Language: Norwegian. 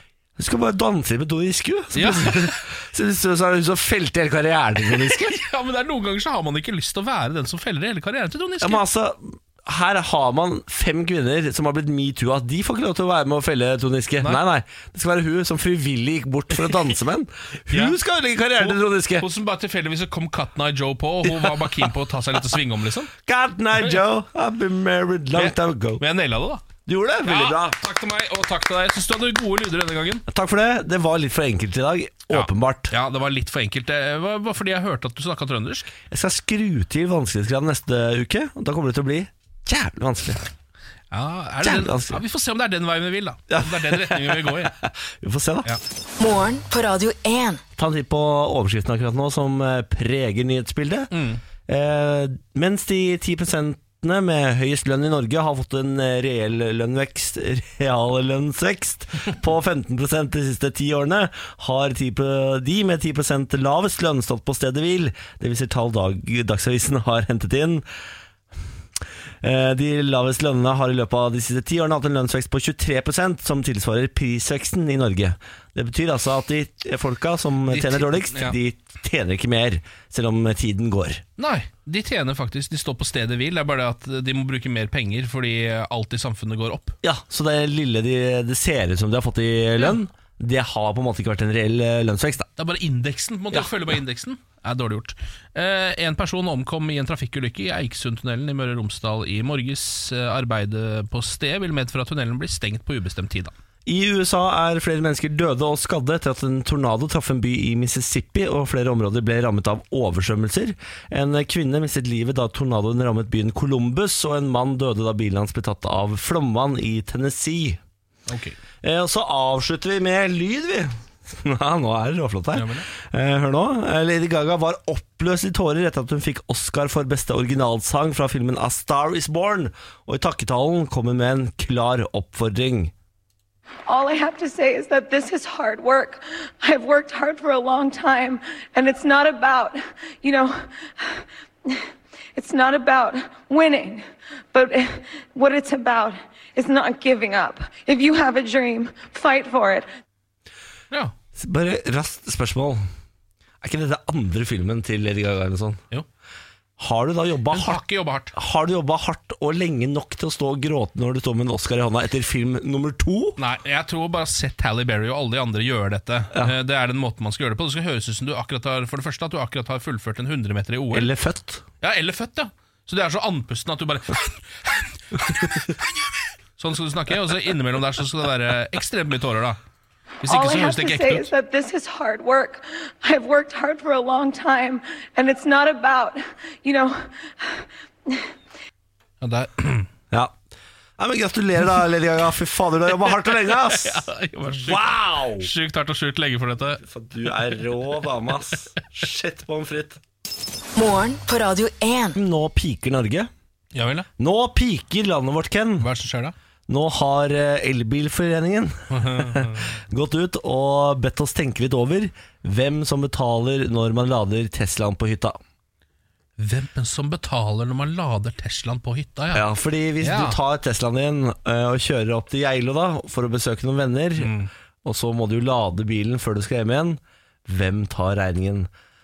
Hun skal bare danse med Trond Giske. hun. Så, Ja. så, så, så er det hun som felte hele karrieren til Trond Giske. ja, men det er Noen ganger så har man ikke lyst til å være den som feller i hele karrieren til Trond Ja, Giske. men altså, her har man fem kvinner som har blitt metoo-a. De får ikke lov til å være med å felle Trond Giske. Nei. nei, Det skal være hun som frivillig gikk bort for å danse med en. Hun Ja. skal ødelegge karrieren til Trond Giske. Hun som bare tilfeldigvis kom Cotton Eye Joe på, og hun var bare keen på å ta seg litt og svinge om, liksom. God night, Joe. I've been married long Men- time ago. Men jeg naila det, da. Du gjorde det? Veldig bra. Ja, takk til meg, og takk til deg. Syns du hadde gode lyder denne gangen. Takk for det. Det var litt for enkelt i dag. Åpenbart. Ja, det var litt for enkelt. Det var var fordi jeg hørte at du snakka trøndersk. Jeg skal skru til vanskelighetsgraden neste uke, og da kommer det til å bli jævlig vanskelig. Ja, er det Jævlig den, vanskelig. ja, vi får se om det er den veien vi vil, da. Om det er den retningen vi vil gå i. Vi får se, da. Ja. Morgen på Radio 1. Ta en titt på overskriften akkurat nå, som eh, preger nyhetsbildet. Eh, mens de 10 med høyest lønn i Norge har fått en eh, reell lønnvekst, reallønnsvekst på 15 de siste ti årene, har 10 pro- de med 10 lavest lønn stått på stedet hvil. Det viser tall dag, Dagsavisen har hentet inn. Eh, De lavest lønnene har i løpet av de siste ti årene hatt en lønnsvekst på 23 som tilsvarer prisveksten i Norge. Det betyr altså at de folka som De tjener tj- dårligst, ja. de tjener ikke mer, selv om tiden går. Nei, de tjener faktisk. De står på stedet hvil. Det er bare det at de må bruke mer penger fordi alt i samfunnet går opp. Ja, Så det lille de, det ser ut som de har fått i lønn, det har på en måte ikke vært en reell eh, lønnsvekst. Da. Det er bare indeksen. på en måte. Du følger bare indeksen. Det er dårlig gjort. Eh, en person omkom i en trafikkulykke i Eiksundtunnelen i Møre og Romsdal i morges. Eh, arbeidet på stedet vil medføre at tunnelen blir stengt på ubestemt tid. da. I USA er flere mennesker døde og skadde etter at en tornado traff en by i Mississippi, og flere områder ble rammet av oversvømmelser. En kvinne mistet livet da tornadoen rammet byen Columbus, og en mann døde da bilen hans ble tatt av flomvann i Tennessee. Ok. Eh, og så avslutter vi med lyd, vi. Ja, nå er det råflott her. Ja, men Eh, Hør nå. Eh, Lady Gaga var oppløst i tårer etter at hun fikk Oscar for beste originalsang fra filmen A Star Is Born, og i takketalen kom hun med en klar oppfordring. All I have to say is that this is hard work. I've worked hard for a long time, and it's not about, you know, it's not about winning, but what it's about is not giving up. If you have a dream, fight for it. Ja. Bare raskt spørsmål. Er ikke dette andre filmen til Lady Gaga eller sånn? Jo. Har du da jobba Hun har hardt? ikke jobba hardt. Har du jobba hardt og lenge nok til å stå og gråte når du står med en Oscar i hånda etter film nummer to? Nei, jeg tror bare se Tally Berry og alle de andre gjøre dette. Eh, Det er den måten man skal gjøre det på. Det skal høres ut som du akkurat har, for det første, at du akkurat har fullført en 100 meter i OL. Eller født? ja, eller født, ja. Så du er så andpusten at du bare Sånn skal du snakke, og så innimellom der så skal det være ekstremt mye tårer, da. Hvis ikke All I så have høres det to ikke say ekte is ut. that this is hard work. I've worked hard for a long time, and it's not about, you know, Ja, det er Ja. Nei, men Gratulerer, da, Lady Gaga. Fy fader, du har jobba hardt og lenge, ass! det var sjukt, Wow! sjukt hardt og sjukt lenge for dette. Du er rå dame, ass. Shit pommes frites. Morgen på Radio 1. Nå piker Norge. Ja vel, ja. Nå piker landet vårt, Ken. Hva er det som skjer da? Nå har eh, Elbilforeningen gått ut og bedt oss tenke litt over hvem som betaler når man lader Teslaen på hytta. Hvem som betaler når man lader Teslaen på hytta, ja? Ja, fordi hvis Ja. du tar Teslaen din eh, og kjører opp til Geilo da, for å besøke noen venner, Mm. og så må du lade bilen før du skal hjem igjen, hvem tar regningen?